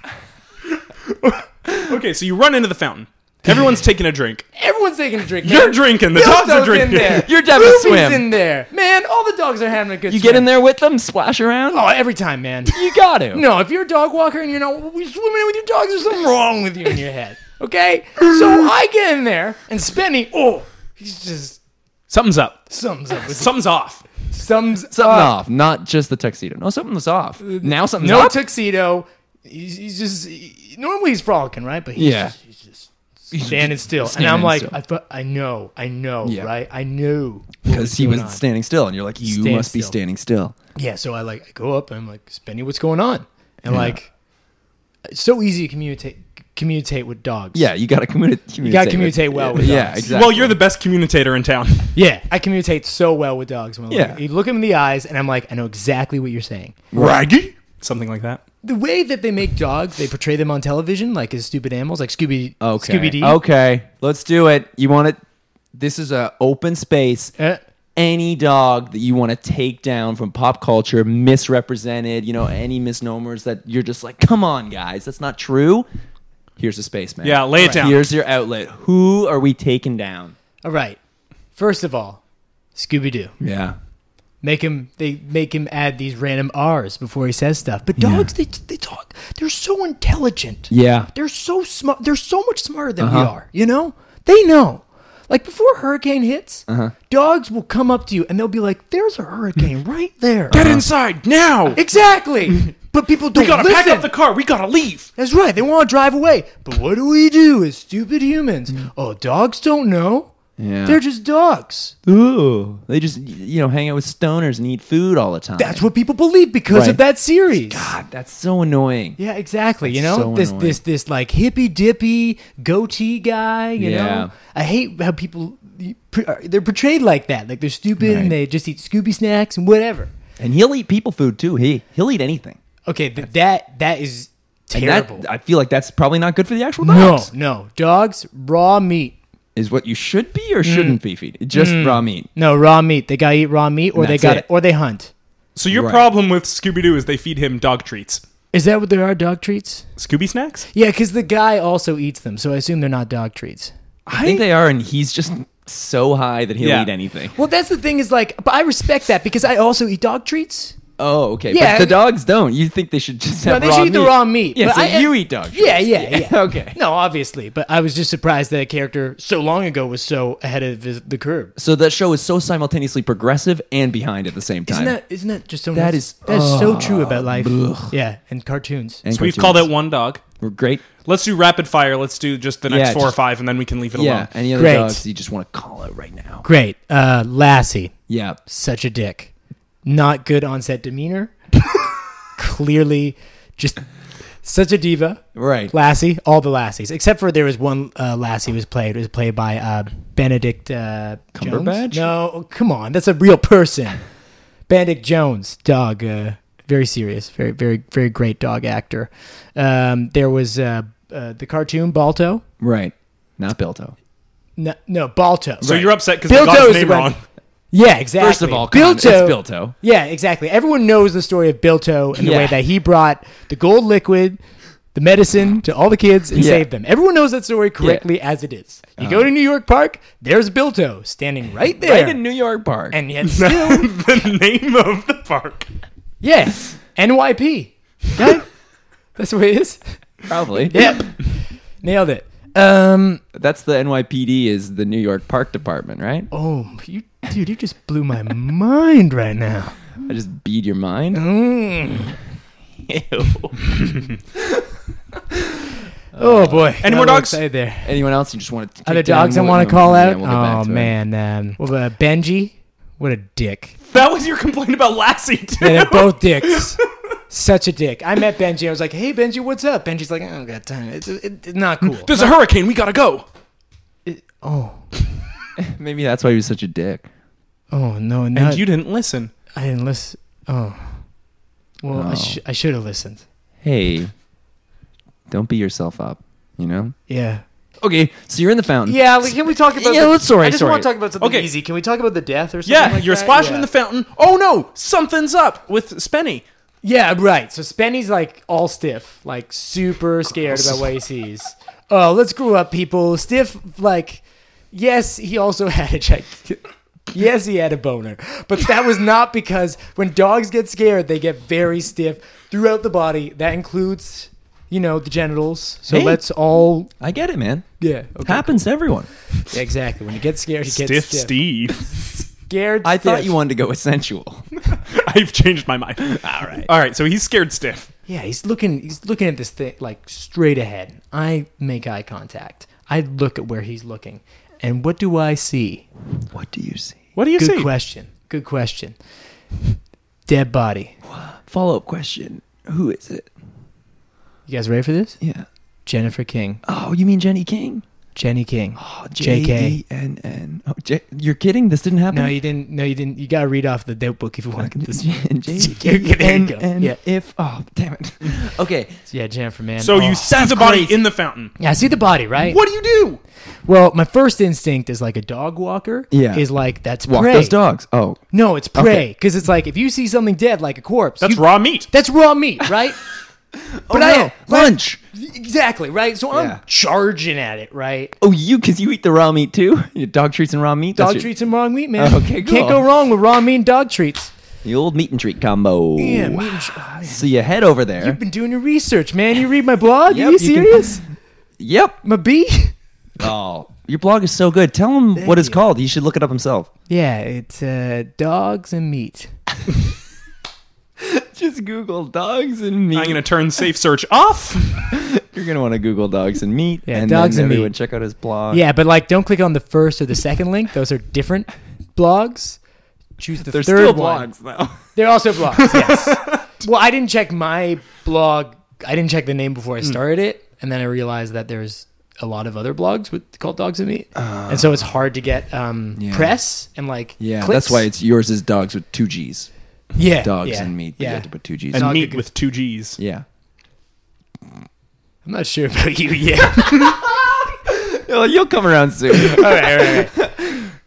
Okay, so you run into the fountain. Everyone's taking a drink. Everyone's taking a drink. You're man. drinking. The Dildo's dogs are In drinking. there. You're down to Ruby's swim. in there. Man, all the dogs are having a good You swim. get in there with them, splash around. Oh, every time, man. You got to. No, if you're a dog walker and you're not swimming in with your dogs, there's something wrong with you in your head. Okay? So I get in there, and Spenny, oh, he's just Something's up. Sums up. With Something's off. sums Something up. off, not just the tuxedo. No, something was off. Now something's Uh, No up. tuxedo. He's, he's just he- normally he's frolicking, right? But he's Yeah. just, he's just standing still. standing and I'm like, still. I, fu- I know, I know, Yeah. right? I knew what Because he going was on. standing still, and you're like, you Stand must be still. standing still. Yeah, so I like I go up and I'm like, Spenny, what's going on? And like, it's so easy to communicate communicate with dogs. Yeah, you got to communicate. You gotta communicate well with Yeah, dogs. exactly. Well, you're the best communicator in town. yeah, I communicate so well with dogs. When I Yeah. look, you look 'em in the eyes, and I'm like, I know exactly what you're saying. Raggy. Something like that. The way that they make dogs, they portray them on television like as stupid animals, like Scooby Okay. Scooby D. Okay, let's do it. You want it? This is a open space. Uh, any dog that you want to take down from pop culture, misrepresented, you know, any misnomers that you're just like, come on, guys, that's not true. Here's a spaceman. Yeah, lay it down. Here's your outlet. Who are we taking down? all right. First of all, Scooby Doo. Yeah. Make him. They make him add these random R's before he says stuff. But dogs, they they talk. They're so intelligent. Yeah. They're so smart. They're so much smarter than Uh-huh. we are. You know. They know. Like before a hurricane hits, Uh-huh. dogs will come up to you and they'll be like, "There's a hurricane right there." Get inside now. exactly. But people don't we gotta listen. pack up the car. We gotta leave. That's right. They want to drive away. But what do we do as stupid humans? Mm. Oh, dogs don't know. Yeah. They're just dogs. Ooh. They just, you know, hang out with stoners and eat food all the time. That's what people believe because Right. of that series. God, that's so annoying. Yeah, exactly. You know That's so this annoying. this this like hippy dippy goatee guy. You Yeah. know, I hate how people uh, they're portrayed like that. Like they're stupid Right. and they just eat Scooby snacks and whatever. And he'll eat people food too. He he'll eat anything. Okay, th- that that is And that- uh, terrible. I feel like that's probably not good for the actual no, dogs. no, dogs raw meat. Is what you should be or Mm. shouldn't be feeding. Just raw meat. No raw meat. They gotta eat raw meat, or they That's got it. or they hunt. So your Right. problem with Scooby Doo is they feed him dog treats. Is that what there are dog treats? Scooby snacks? Yeah, because the guy also eats them, so I assume they're not dog treats. I think they are, and he's just so high that he'll Yeah. eat anything. Well, that's the thing is like, but I respect that because I also eat dog treats. Oh, okay. Yeah. But the dogs don't. You think they should just No, have they raw should eat the meat. raw meat. Yeah, but so I- you eat dog Yeah, treats. yeah, yeah. okay. No, obviously, but I was just surprised that a character so long ago was so ahead of his, the curve. So that show is so simultaneously progressive and behind at the same time. Isn't that isn't that just so? That nuts? is- that is so oh, true about life. blech. Yeah, and cartoons. And So we've cartoons. called out one dog. We're great. Let's do rapid fire. Let's do just the next Yeah, four or just- five, and then we can leave it Yeah. alone. Any other Great. dogs you just want to call out right now? Great, uh, Lassie, Yeah. such a dick. Not good on set demeanor. Clearly, just such a diva. Right. Lassie, all the Lassies, except for there was one uh, Lassie was played. It was played by uh, Benedict uh, Jones? Cumberbatch? No, oh, come on, that's a real person. Benedict Jones, dog, uh, very serious, very, very, very great dog actor. Um, there was uh, uh, the cartoon Balto. Right. Not Bilto. No, no Balto. So you're upset because they Bilto's got his the name one- wrong. yeah, exactly. First of all, come on, it's Bilto. Yeah, exactly. Everyone knows the story of Bilto and the Yeah. way that he brought the gold liquid, the medicine to all the kids and Yeah. Uh-huh. saved them. Everyone knows that story correctly as it is. You go to New York Park, there's Bilto standing right there. Right in New York Park. and yet still, the name of the park. yeah, NYP. Okay? That's the way it is. probably. Yep. Nailed it. Um, That's the NYPD is the New York Park Department, right? oh, you, dude, you just blew my mind right now. I just beat your mind. Mm. Oh, boy. Got a more little dogs? excited there. Anyone else you just want to? Other dogs I want to call out. oh man, um, what about Benji, what a dick! That was your complaint about Lassie too. Yeah, they're both dicks. Such a dick. I met Benji. I was like, "Hey, Benji, what's up?" Benji's like, "I don't got time. It's, it- it's not cool." There's a hurricane. We gotta go. oh, Maybe that's why he was such a dick. oh no, no. And you didn't listen. I didn't listen. Oh, well, I, Oh. sh- I should have listened. Hey, don't beat yourself up. You know. Yeah. Okay, so you're in the fountain. Yeah. Like, can we talk about? Yeah, the- let's- sorry, I just sorry. want to talk about something Okay. easy. Can we talk about the death or something? Yeah, like you're that? splashing Yeah. in the fountain. Oh no, something's up with Spenny. Yeah, right. So Spenny's like all stiff, like super scared about what he sees. Oh, let's grow up, people. Stiff, like, yes, he also had a check. Yes, he had a boner, but that was not because when dogs get scared, they get very stiff throughout the body. That includes, you know, the genitals. So Hey. let's all I get it, man. yeah. Okay. Happens to everyone. Yeah, exactly. When you get scared, you get Stiff stiff. Steve. Scared. I thought stiff. you wanted to go with sensual. I've changed my mind. All right. All right. So he's scared stiff. Yeah, he's looking. He's looking at this thing like straight ahead. I make eye contact. I look at where he's looking, and what do I see? What do you see? What do you Good see? question. Good question. Dead body. Follow up question. Who is it? You guys ready for this? Yeah. Jennifer King. Oh, you mean Jenny King? Jenny King. Oh, JK. J-E-N-N. Oh, J- you're kidding? This didn't happen? No, you didn't. No, you didn't. You gotta read off the notebook if you want to get this. J-E-N-N. Yeah. If, oh, damn it. Okay. Yeah, Jennifer, man. So Oh. you see that's the body crazy. in the fountain. Yeah, I see the body, right? What do you do? Well, my first instinct is like a dog walker. Yeah. Is like that's Walk prey. those dogs. Oh, No, it's prey Okay. because it's like if you see something dead, like a corpse. That's you- raw meat. That's raw meat, right? but I- lunch. exactly, right? So I'm Yeah. charging at it, right? Oh, you because you eat the raw meat too. Your dog treats and raw meat. That's Dog your- treats and raw meat, man. Okay, Can't cool. go wrong with raw meat and dog treats. The old meat and treat combo. Yeah, meat and tr- oh, yeah. So you head over there. You've been doing your research, man. You read my blog? Yep, Are you you can- serious? yep. My bee? Oh, your blog is so good. Tell him what it's called. He should look it up himself. Yeah, it's uh, dogs and meat. Just Google dogs and meat. I'm gonna turn safe search off. You're gonna want to Google dogs and meat. Yeah, and dogs then and meat. everyone Check out his blog. Yeah, but like, don't click on the first or the second link. Those are different blogs. Choose the They're third still one. blogs though. They're also blogs. Yes. well, I didn't check my blog. I didn't check the name before I Hmm. started it, and then I realized that there's a lot of other blogs with called dogs and meat, and so it's hard to get um, Ah. Yeah. press and like Yeah, clicks. that's why it's yours is dogs with two G's. yeah Dogs yeah, and meat. You Yeah, have to put two G's. And Dog meat could- with two G's. yeah. I'm not sure about you yet. Oh, you'll come around soon. all right, all right, all right.